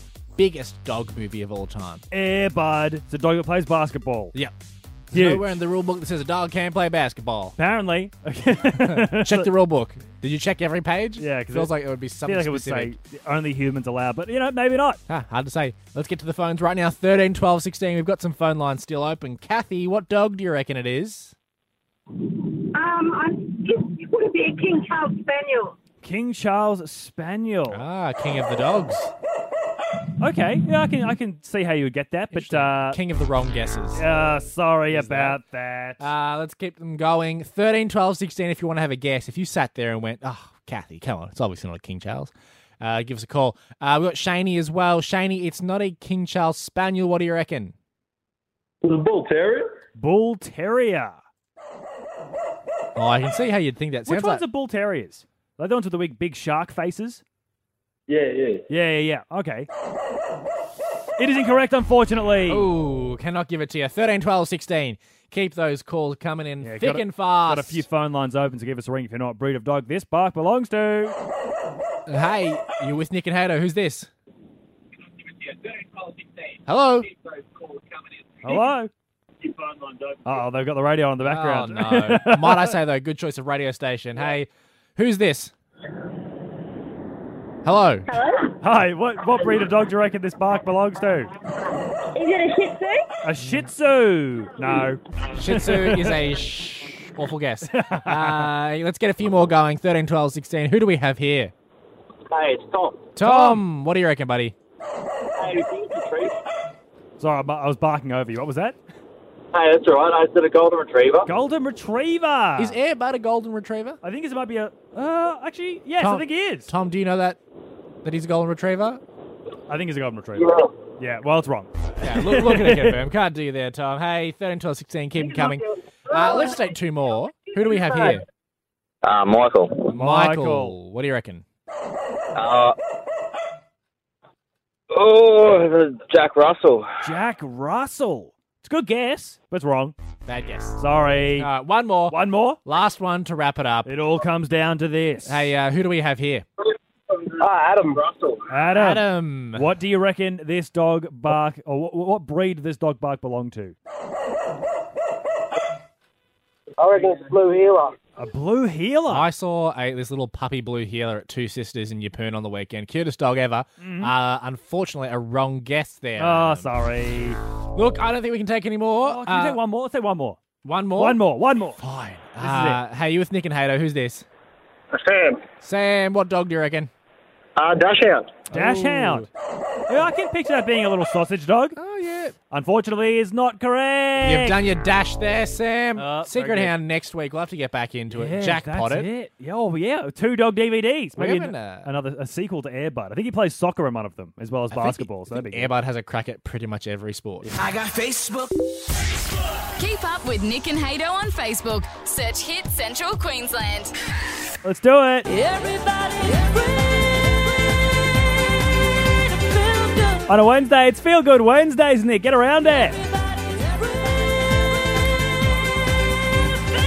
biggest dog movie of all time. Airbud. It's a dog that plays basketball. Yep. Huge. Nowhere in the rule book that says a dog can play basketball. Apparently, Check the rule book. Did you check every page? Yeah, 'cause feels it- like it would be I something feel like it would specific. say only humans allowed, but you know, maybe not. Ah, hard to say. Let's get to the phones right now. 13, 12, 16. We've got some phone lines still open. Kathy, what dog do you reckon it is? Um, I'm, it, it would be a King Charles Spaniel. King Charles Spaniel. Ah, king of the dogs. Okay, yeah, I can I can see how you would get that, but uh, king of the wrong guesses. uh sorry about that. Uh, let's keep them going. 13, 12, 16, if you want to have a guess. If you sat there and went, oh, Kathy, come on, it's obviously not a King Charles, uh, give us a call. Uh, we've got Shaney as well. Shaney, it's not a King Charles Spaniel. What do you reckon? The bull terrier? bull terrier. Oh, I can see how you'd think that Which sounds ones like. are bull terriers? Are they the ones with the big big shark faces? Yeah, yeah. Yeah, yeah, yeah. Okay. It is incorrect, unfortunately. Oh, Ooh, cannot give it to you. 13, 12, 16. Keep those calls coming in Yeah, thick got a- and fast. Got a few phone lines open, so give us a ring if you know what breed of dog this bark belongs to. Hey, you're with Nick and Hato. Who's this? Hello. Hello. Oh, they've got the radio on in the Oh background. no. Might I say though, good choice of radio station. Hey, who's this? Hello. Hi, what what breed of dog do you reckon this bark belongs to? Is it a A Shih Shih Tzu? Tzu. No. Shih Tzu is a sh- awful guess. Uh, let's get a few more going. 13, 12, 16. Who do we have here? Hey, it's Tom. Tom. What do you reckon, buddy? Hey, it's a retriever. Sorry, I bu- I was barking over you. What was that? Hey, that's all right. I said a golden retriever. Golden Retriever. Is Airbud a golden retriever? I think this might be a. Uh, actually, yes, I Tom- think he is. Tom, do you know that that he's a golden retriever? I think he's a golden retriever. Yeah. Yeah. Well, it's wrong. Yeah, look, look at it, confirm. Can't do you there, Tom. Hey, 13, 12, 16. Keep 'em coming. Uh, let's take two more. Who do we have here? Uh, Michael. Michael. What do you reckon? Uh, oh, Jack Russell. Jack Russell. It's a good guess, but it's wrong. Bad guess. Sorry. All right, one more. One more. Last one to wrap it up. It all comes down to this. Hey, uh, who do we have here? Ah, Adam Russell. Adam. Adam. What do you reckon this dog bark, or what, what breed this dog bark belong to? I reckon it's Blue Healer. A blue heeler. I saw a, this little puppy blue healer at Two Sisters in Yeppoon on the weekend. Cutest dog ever. Uh, unfortunately, a wrong guess there. Mm-hmm. Oh, sorry. Look, I don't think we can take any more. Oh, can we Uh, take one more? Let's take one more. one more. One more. One more. Fine. Uh, Hey, you with Nick and Hato? Who's this? Sam. Sam. What dog do you reckon? Uh, Dash Out. Dash Ooh. hound. Yeah, I can picture that being a little sausage dog. Oh yeah. Unfortunately, is not correct. You've done your dash there, Sam. Uh, Secret very good. Hound next week. We'll have to get back into Yeah, it. Jackpot that's it. it. Yeah, oh, yeah, two dog DVDs. We Maybe an- haven't, uh, another a sequel to Airbud. I think he plays soccer in one of them as well as basketball. so that'd be good. Airbud has a crack at pretty much every sport. I got Facebook. Keep up with Nick and Hato on Facebook. Search Hit Central Queensland. Let's do it. On a Wednesday, it's Feel Good Wednesdays, isn't it? Get around there.